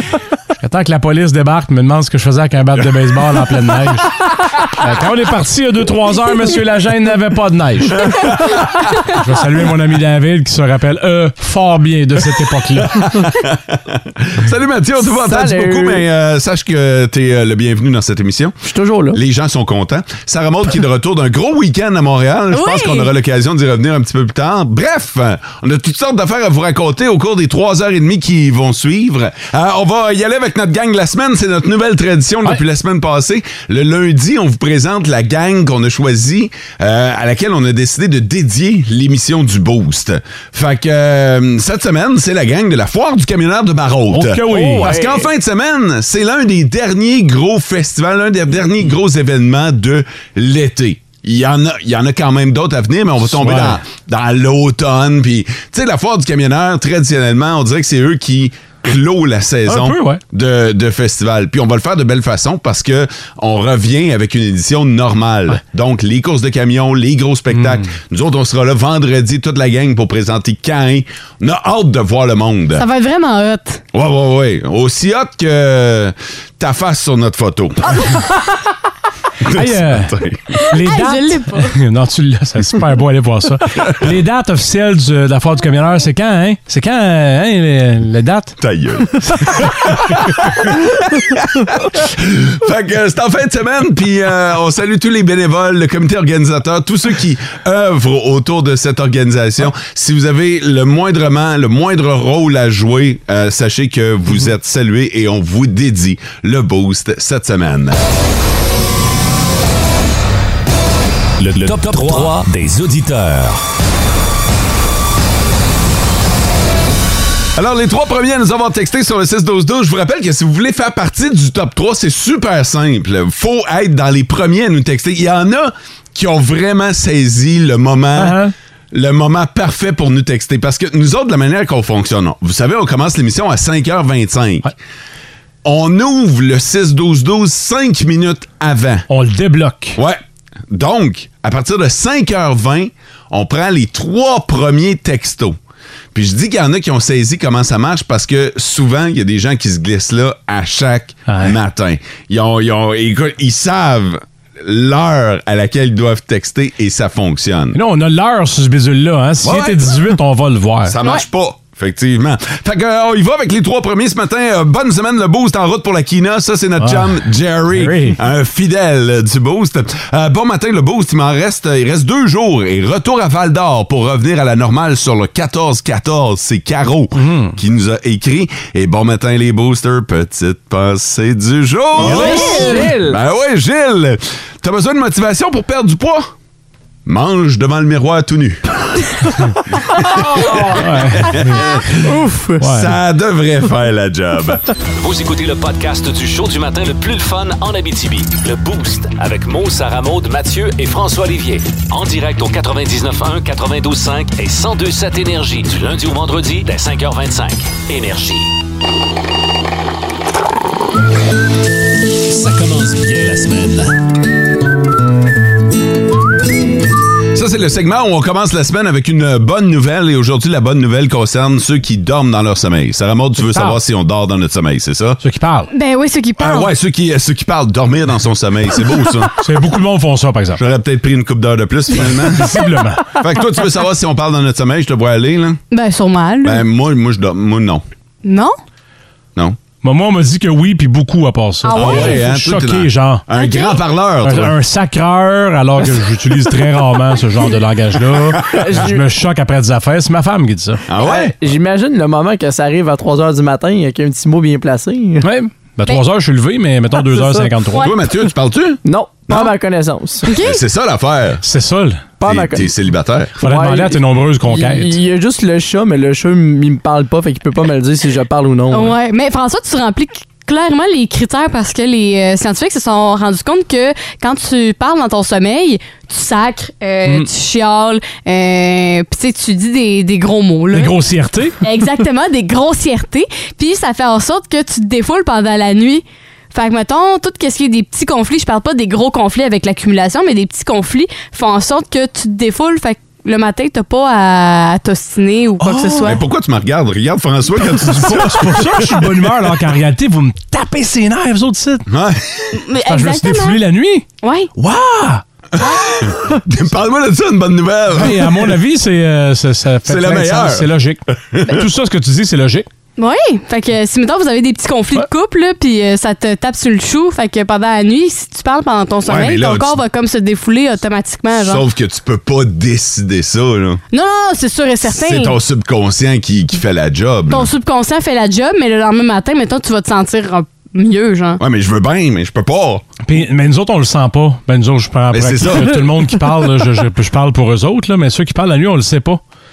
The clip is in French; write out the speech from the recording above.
J'attends que la police débarque, me demande ce que je faisais avec un bat de baseball en pleine neige. Euh, Quand on est parti il y a 2-3 heures, Monsieur Lagène n'avait pas de neige. Je vais saluer mon ami David qui se rappelle euh, fort bien de cette époque-là. Salut Mathieu, on t'a pas entendu Salut. beaucoup, mais euh, sache que t'es euh, le bienvenu dans cette émission. Je suis toujours là. Les gens sont contents. Sarah Maud qui est de retour d'un gros week-end à Montréal. Je pense Oui. qu'on aura l'occasion d'y revenir un petit peu plus tard. Bref, euh, on a toutes sortes d'affaires à vous raconter au cours des trois heures et demie qui vont suivre. Euh, on va y aller avec notre gang de la semaine. C'est notre nouvelle tradition depuis la semaine passée. Le lundi, on vous présente la gang qu'on a choisie, euh, à laquelle on a décidé de dédier l'émission du Boost. Fait que euh, cette semaine, c'est la gang de la foire du camionneur de Maraude. Oh que oui. Parce qu'en fin de semaine, c'est l'un des derniers gros festivals, l'un des derniers gros événements de l'été. Il y, en a, il y en a quand même d'autres à venir, mais on va tomber Ouais. dans, dans l'automne. Puis, tu sais, la foire du camionneur, traditionnellement, on dirait que c'est eux qui clôt la saison peu, ouais. de, de festival. Puis on va le faire de belle façon parce que on revient avec une édition normale. Donc, les courses de camions, les gros spectacles. Hmm. Nous autres, on sera là vendredi, toute la gang, pour présenter Cain. On a hâte de voir le monde. Ça va être vraiment hot. Ouais, ouais, ouais. Aussi hot que ta face sur notre photo. De Hey, ce euh, matin. Les Hey, je l'ai non, tu l'as, c'est super beau, allez voir ça. Les dates officielles du- de la foire du camionneur, c'est quand, hein? C'est quand, euh, hein, les, les dates? Ta gueule. fait que euh, c'est en fin de semaine, puis euh, on salue tous les bénévoles, le comité organisateur, tous ceux qui œuvrent autour de cette organisation. Si vous avez le moindrement, le moindre rôle à jouer, euh, sachez que vous êtes salués et on vous dédie le boost cette semaine. Le, top, 3 des auditeurs. Alors, les trois premiers à nous avoir texté sur le 6-12-12, je vous rappelle que si vous voulez faire partie du top 3, c'est super simple. Faut être dans les premiers à nous texter. Il y en a qui ont vraiment saisi le moment. Uh-huh. Le moment parfait pour nous texter. Parce que nous autres, de la manière qu'on fonctionne, on- vous savez, on commence l'émission à 5h25. Ouais. On ouvre le 6-12-12 5 minutes avant. On le débloque. Ouais. Donc, à partir de 5h20, on prend les trois premiers textos. Puis je dis qu'il y en a qui ont saisi comment ça marche parce que souvent, il y a des gens qui se glissent là à chaque Ouais. matin. Ils, ont, ils, ont- écoute, ils savent l'heure à laquelle ils doivent texter et ça fonctionne. Là, on a l'heure sur ce bidule-là. Hein? Si Ouais, c'était ouais. 18, on va le voir. Ça marche pas. Effectivement. Fait que, euh, on y va avec les trois premiers ce matin. Euh, bonne semaine, le Boost en route pour la Kina. Ça, c'est notre Ah. chum Jerry, Jerry. un fidèle euh, du Boost. Euh, bon matin, le Boost, il m'en reste, euh, il reste deux jours et retour à Val d'Or pour revenir à la normale sur le 14-14. C'est Caro qui nous a écrit. Et bon matin, les Boosters, petite pensée du jour. Gilles! Ben ouais, Gilles! T'as besoin de motivation pour perdre du poids? Mange devant le miroir tout nu. Ouf! Ça devrait faire la job. Vous écoutez le podcast du show du matin le plus le fun en Abitibi. Le Boost avec Mo, Sarah Maud, Mathieu et François Olivier. En direct au 99.1, 92.5 et 102.7 Énergie du lundi au vendredi dès 5h25. Énergie. Ça commence bien la semaine. Ça, c'est le segment où on commence la semaine avec une bonne nouvelle. Et aujourd'hui, la bonne nouvelle concerne ceux qui dorment dans leur sommeil. Sarah Maud, tu veux parles. savoir si on dort dans notre sommeil, c'est ça? Ceux qui parlent. Ben oui, ceux qui Ah parlent. ouais, ceux qui, ceux qui parlent dormir dans son sommeil. C'est beau, ça. C'est beaucoup de monde font ça, par exemple. J'aurais peut-être pris une coupe d'heure de plus, finalement. Possiblement. fait que toi, tu veux savoir si on parle dans notre sommeil, je te vois aller, là? Ben sûrement. là. Ben, moi, moi, je dors. Moi, non. non? Non. Mais moi, on m'a dit que oui, puis beaucoup à part ça. Ah ouais? hein, Je suis toi, t'es choqué, dans- genre. Un grand parleur, toi. Un, un sacreur, alors que j'utilise très rarement ce genre de langage-là. Je me choque après des affaires. C'est ma femme qui dit ça. Ah ouais? J'imagine le moment que ça arrive à 3 h du matin avec un petit mot bien placé. Ouais. Ben, 3 heures, je suis levé, mais ah, mettons 2h53. Toi, Mathieu, tu parles-tu? Non, pas à ma connaissance. Ben, C'est ça l'affaire. C'est ça, là. Pas à ma T'es- T'es connaissance. célibataire. Faudrait Ouais, demander à tes nombreuses conquêtes. Il il y a juste le chat, mais le chat, il me parle pas, fait qu'il peut pas me le dire si je parle ou non. Ouais. Mais François, tu remplis cl- clairement les critères parce que les euh, scientifiques se sont rendus compte que quand tu parles dans ton sommeil, tu sacres, Mm. euh, tu chiales, euh, puis tu sais, tu dis des, des gros mots. Là. Les grossièretés. Exactement, des grossièretés. Puis ça fait en sorte que tu te défoules pendant la nuit. Fait que, mettons, tout ce qui est des petits conflits, je parle pas des gros conflits avec l'accumulation, mais des petits conflits font en sorte que tu te défoules. Fait que le matin, t'as pas à, à t'ostiner ou quoi que Oh! ce soit. Mais pourquoi tu me regardes? Regarde François quand tu dis C'est pour c'est pour ça que je suis de bonne humeur, alors qu'en réalité, vous me tapez ses nerfs, vous autres sites. Ouais. Mais Parce que je me suis défoulé la nuit. Ouais. Waouh! Parle-moi de ça, une bonne nouvelle. Et à mon avis, c'est euh, ça- ça fait C'est la plein de meilleure. Ben. sens, C'est logique. Tout ça, ce que tu dis, c'est logique. Oui, fait que euh, si mettons vous avez des petits conflits de couple là, puis euh, ça te tape sur le chou, fait que pendant la nuit, si tu parles pendant ton mais sommeil, là, ton corps tu- va comme se défouler automatiquement genre. Sauf que tu peux pas décider ça. là. Non, non, non, c'est sûr et certain. C'est ton subconscient qui, qui fait la job. Ton là. subconscient fait la job, mais le lendemain matin, mettons tu vas te sentir euh, mieux genre. Ouais, mais je veux bien, mais je peux pas. Puis, mais nous autres, on le sent pas. Ben, nous autres, je prends Mais pour c'est acquis ça. que tout le monde qui parle, là, je, je- je parle pour eux autres, là, mais ceux qui parlent la nuit, on le sait pas.